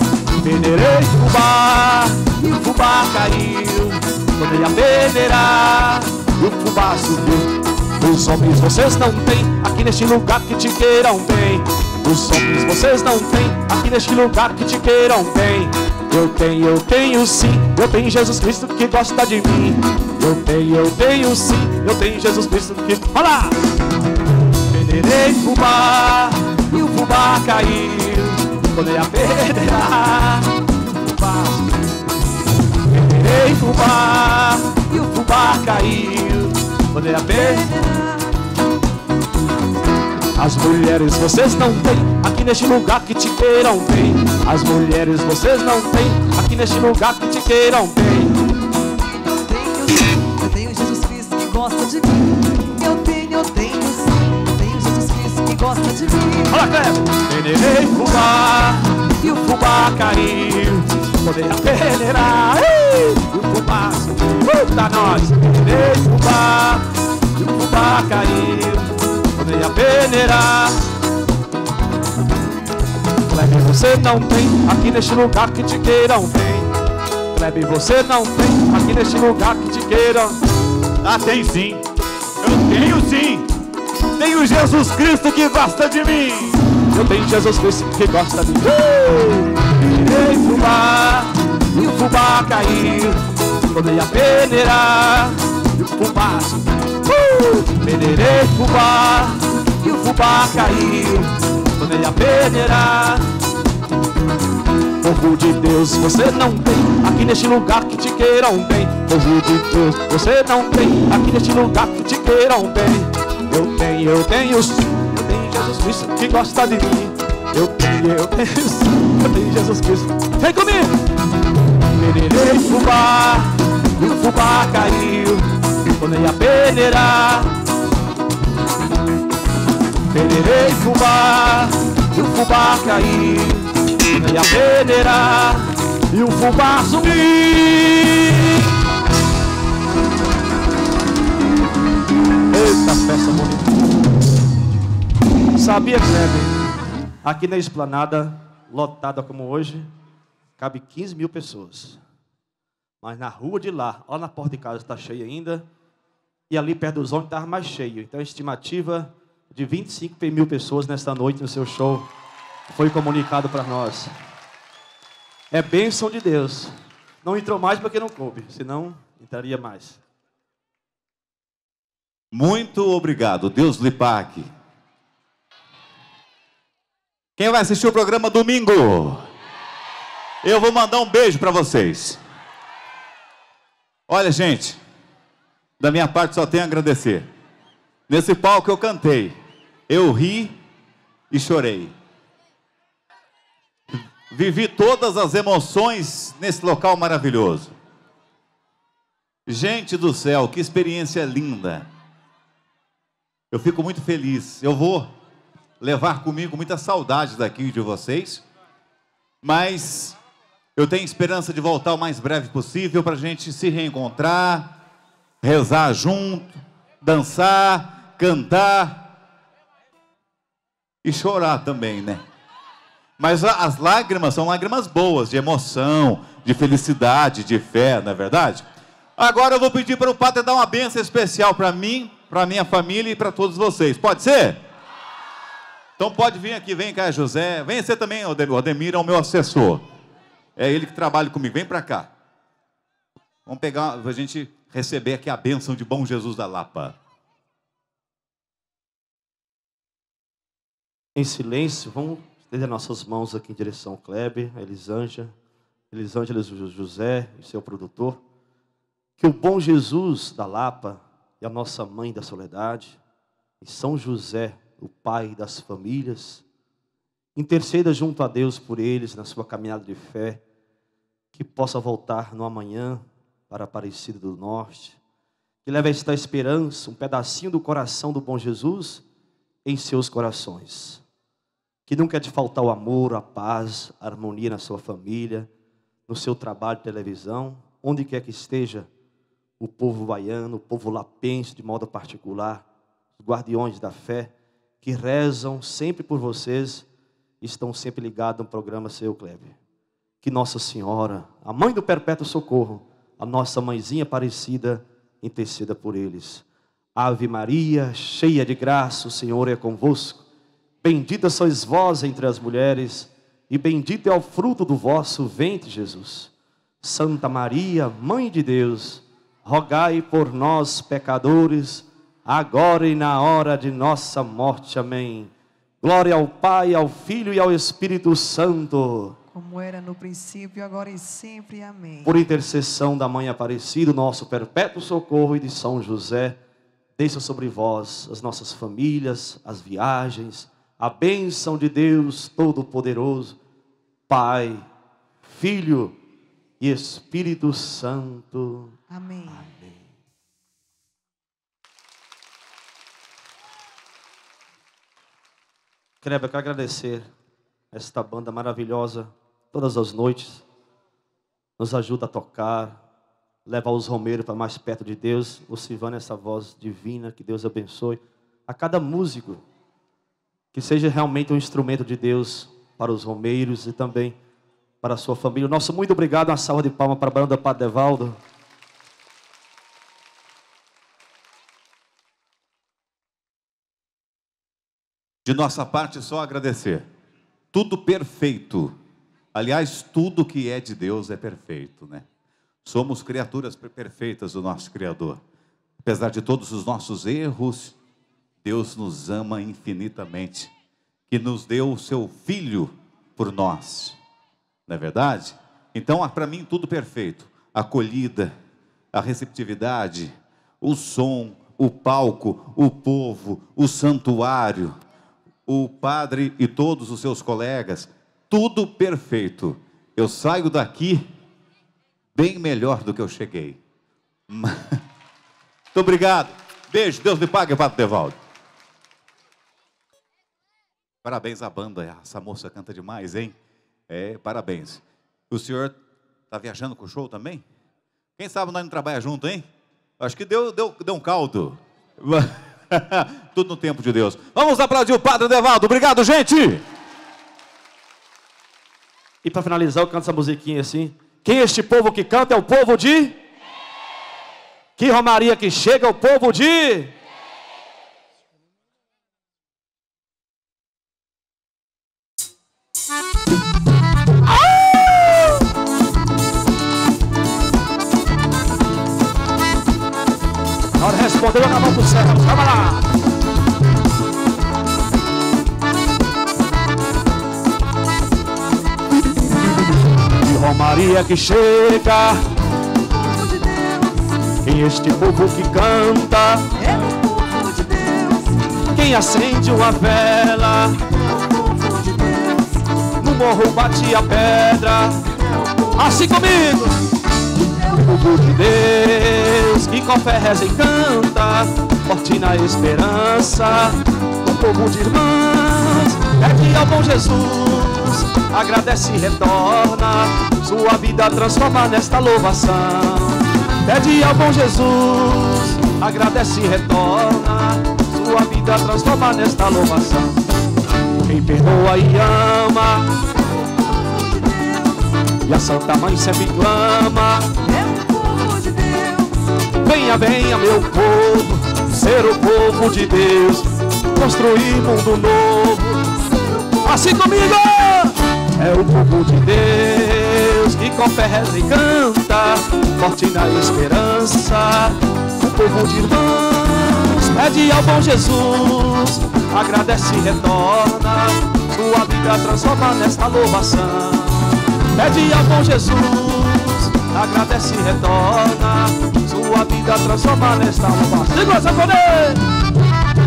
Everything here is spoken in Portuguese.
Peneirei fubá e um fubá caiu. Tornei a peneirar e um fubá subiu. Os homens vocês não têm aqui neste lugar que te queiram bem. Os homens vocês não têm aqui neste lugar que te queiram bem. Eu tenho, eu tenho sim, eu tenho Jesus Cristo que gosta de mim. Eu tenho, eu tenho sim, eu tenho Jesus Cristo que. Lá! Peneirei fubá e o fubá caiu. Tornei a peneirar o Peneirei fubá e o fubá caiu. Tornei a peneirar. As mulheres vocês não têm aqui neste lugar que te queiram bem. As mulheres vocês não têm aqui neste lugar que te queiram bem. Eu tenho sim, eu tenho Jesus Cristo que gosta de mim. Eu tenho, eu tenho sim, eu tenho Jesus Cristo que gosta de mim. Olha, Cleber! Peneirei fubá e o fubá caiu. Poder a peneirar e o fubá. Uh, tá nós! Peneirei fubá e o fubá caiu. Poder a peneirar. Kleber, você não tem aqui neste lugar que te queiram bem. Kleber, você não tem aqui neste lugar que te queiram. Ah, tem sim. Eu tenho sim. Tenho Jesus Cristo que gosta de mim. Eu tenho Jesus Cristo que gosta de mim. Peneirei fubá e o fubá caiu. Tornei a peneirar e o fubá. Uh! Peneirei fubá e o fubá caiu. Tornei a peneirar. Povo de Deus, você não tem aqui neste lugar que te queiram bem. Povo de Deus, você não tem aqui neste lugar que te queiram bem. Eu tenho, eu tenho sim, eu tenho Jesus Cristo que gosta de mim. Eu tenho, eu tenho sim, eu tenho Jesus Cristo. Vem comigo! Peneirei fubá, e o fubá caiu. Tornei a peneirar. Peneirei fubá, e o fubá caiu. Tornei a peneirar, e o fubá subiu. Eita festa bonita. Sabia, Kleber? Aqui na esplanada, lotada como hoje, cabe 15 mil pessoas. Mas na rua de lá, lá na porta de casa está cheia ainda. E ali perto dos ônibus estava mais cheio. Então a estimativa de 25 mil pessoas nesta noite no seu show foi comunicado para nós. É bênção de Deus. Não entrou mais porque não coube, senão entraria mais. Muito obrigado. Deus lhe pague. Quem vai assistir o programa domingo? Eu vou mandar um beijo para vocês. Olha, gente, da minha parte só tenho a agradecer. Nesse palco eu cantei, eu ri e chorei. Vivi todas as emoções nesse local maravilhoso. Gente do céu, que experiência linda. Eu fico muito feliz. Eu vou levar comigo muitas saudades daqui de vocês, mas eu tenho esperança de voltar o mais breve possível para a gente se reencontrar, rezar junto, dançar, cantar e chorar também, né? Mas as lágrimas são lágrimas boas, de emoção, de felicidade, de fé, não é verdade? Agora eu vou pedir para o Padre dar uma bênção especial para mim, para minha família e para todos vocês. Pode ser? Então pode vir aqui, vem cá, José. Vem você também, Odemir é o meu assessor. É ele que trabalha comigo. Vem para cá. Vamos pegar, a gente receber aqui a bênção de Bom Jesus da Lapa. Em silêncio, vamos estender nossas mãos aqui em direção ao Kleber, a Elisângela, Elisângela José e seu produtor. Que o bom Jesus da Lapa e a nossa mãe da soledade, e São José, o pai das famílias, Interceda junto a Deus por eles na sua caminhada de fé, que possa voltar no amanhã para Aparecida do Norte, que leve esta esperança, um pedacinho do coração do bom Jesus em seus corações. Que nunca é de faltar o amor, a paz, a harmonia na sua família, no seu trabalho de televisão, onde quer que esteja, o povo baiano, o povo lapense de modo particular, os guardiões da fé, que rezam sempre por vocês, estão sempre ligados no programa Seu Kleber. Que Nossa Senhora, a mãe do perpétuo socorro, a nossa mãezinha parecida, interceda por eles. Ave Maria, cheia de graça, o Senhor é convosco. Bendita sois vós entre as mulheres, e bendito é o fruto do vosso ventre, Jesus. Santa Maria, Mãe de Deus, rogai por nós, pecadores, agora e na hora de nossa morte. Amém. Glória ao Pai, ao Filho e ao Espírito Santo. Como era no princípio, agora e sempre. Amém. Por intercessão da Mãe Aparecida, nosso perpétuo socorro e de São José, deixa sobre vós as nossas famílias, as viagens, a bênção de Deus Todo-Poderoso, Pai, Filho e Espírito Santo. Amém. Kleber, eu quero agradecer esta banda maravilhosa, todas as noites, nos ajuda a tocar, levar os romeiros para mais perto de Deus. O Silvano, essa voz divina, que Deus abençoe. A cada músico, que seja realmente um instrumento de Deus para os romeiros e também para a sua família. Nosso muito obrigado, uma salva de palmas para a banda Padre Evaldo. De nossa parte, só agradecer. Tudo perfeito. Aliás, tudo que é de Deus é perfeito, né? Somos criaturas perfeitas do nosso Criador. Apesar de todos os nossos erros, Deus nos ama infinitamente, que nos deu o seu Filho por nós. Não é verdade? Então, para mim, tudo perfeito. A acolhida, a receptividade, o som, o palco, o povo, o santuário, o padre e todos os seus colegas, tudo perfeito. Eu saio daqui bem melhor do que eu cheguei. Muito obrigado. Beijo, Deus lhe pague, Padre Devaldo. Parabéns à banda, essa moça canta demais, hein? É, parabéns. O senhor está viajando com o show também? Quem sabe nós não trabalha junto, hein? Acho que deu, deu, deu um caldo. Tudo no tempo de Deus. Vamos aplaudir o Padre Devaldo. Obrigado, gente. E para finalizar, eu canto essa musiquinha assim. Quem é este povo que canta é o povo de? Que Romaria que chega é o povo de? Responder, na mão do céu. Vamos lá. Que Romaria que chega, Povo de Deus, quem é este povo que canta, é o povo de Deus, quem acende uma vela, é o povo de Deus, no morro bate a pedra, é o povo, assim comigo. É o povo de Deus que com fé reza e canta, forte na esperança, um povo de irmãs, pede ao bom Jesus, agradece e retorna, sua vida transforma nesta louvação. Pede ao bom Jesus, agradece e retorna, sua vida transforma nesta louvação. Quem perdoa e ama, e a Santa Mãe sempre clama. Venha, venha, meu povo, ser o povo de Deus, construir mundo novo. Assim comigo! É o povo de Deus que com fé reza e canta, forte na esperança. O povo de irmãos pede ao bom Jesus, agradece e retorna, sua vida transforma nesta louvação. Pede ao bom Jesus, agradece e retorna, a vida, transformar nesta alma. Siga essa poder!